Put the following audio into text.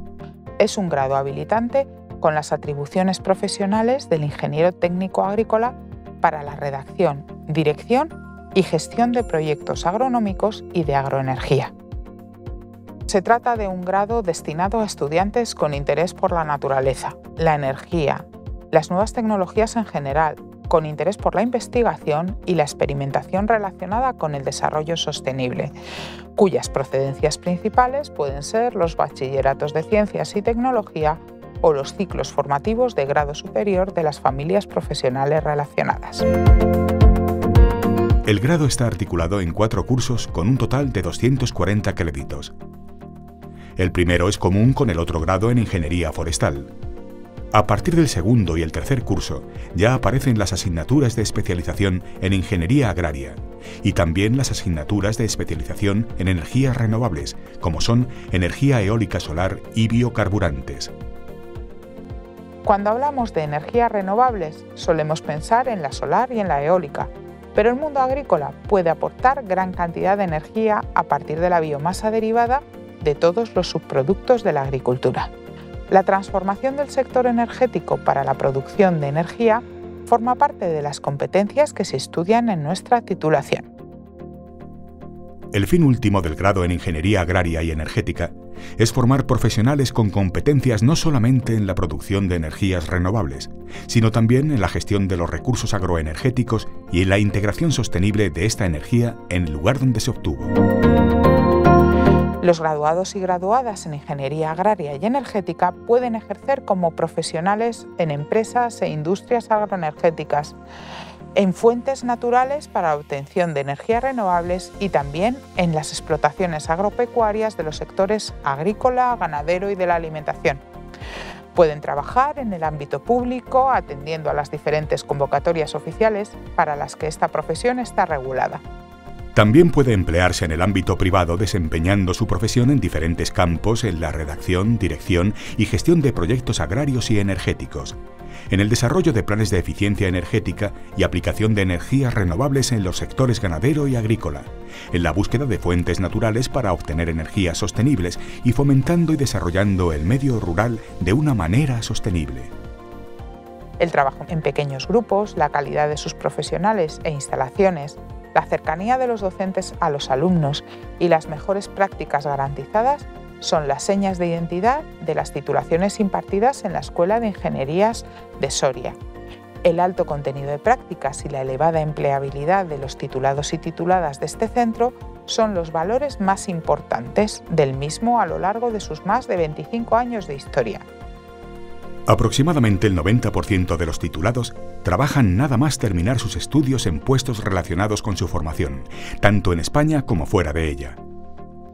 Es un grado habilitante con las atribuciones profesionales del ingeniero técnico agrícola para la redacción, dirección y gestión de proyectos agronómicos y de agroenergía. Se trata de un grado destinado a estudiantes con interés por la naturaleza, la energía, las nuevas tecnologías en general, con interés por la investigación y la experimentación relacionada con el desarrollo sostenible, cuyas procedencias principales pueden ser los bachilleratos de ciencias y tecnología o los ciclos formativos de grado superior de las familias profesionales relacionadas. El grado está articulado en cuatro cursos con un total de 240 créditos. El primero es común con el otro grado en Ingeniería Forestal. A partir del segundo y el tercer curso ya aparecen las asignaturas de especialización en Ingeniería Agraria y también las asignaturas de especialización en energías renovables, como son energía eólica solar y biocarburantes. Cuando hablamos de energías renovables, solemos pensar en la solar y en la eólica, pero el mundo agrícola puede aportar gran cantidad de energía a partir de la biomasa derivada de todos los subproductos de la agricultura. La transformación del sector energético para la producción de energía forma parte de las competencias que se estudian en nuestra titulación. El fin último del grado en Ingeniería Agraria y Energética es formar profesionales con competencias no solamente en la producción de energías renovables, sino también en la gestión de los recursos agroenergéticos y en la integración sostenible de esta energía en el lugar donde se obtuvo. Los graduados y graduadas en Ingeniería Agraria y Energética pueden ejercer como profesionales en empresas e industrias agroenergéticas, en fuentes naturales para la obtención de energías renovables y también en las explotaciones agropecuarias de los sectores agrícola, ganadero y de la alimentación. Pueden trabajar en el ámbito público atendiendo a las diferentes convocatorias oficiales para las que esta profesión está regulada. También puede emplearse en el ámbito privado desempeñando su profesión en diferentes campos en la redacción, dirección y gestión de proyectos agrarios y energéticos, en el desarrollo de planes de eficiencia energética y aplicación de energías renovables en los sectores ganadero y agrícola, en la búsqueda de fuentes naturales para obtener energías sostenibles y fomentando y desarrollando el medio rural de una manera sostenible. El trabajo en pequeños grupos, la calidad de sus profesionales e instalaciones, la cercanía de los docentes a los alumnos y las mejores prácticas garantizadas son las señas de identidad de las titulaciones impartidas en la Escuela de Ingenierías de Soria. El alto contenido de prácticas y la elevada empleabilidad de los titulados y tituladas de este centro son los valores más importantes del mismo a lo largo de sus más de 25 años de historia. Aproximadamente el 90% de los titulados trabajan nada más terminar sus estudios en puestos relacionados con su formación, tanto en España como fuera de ella.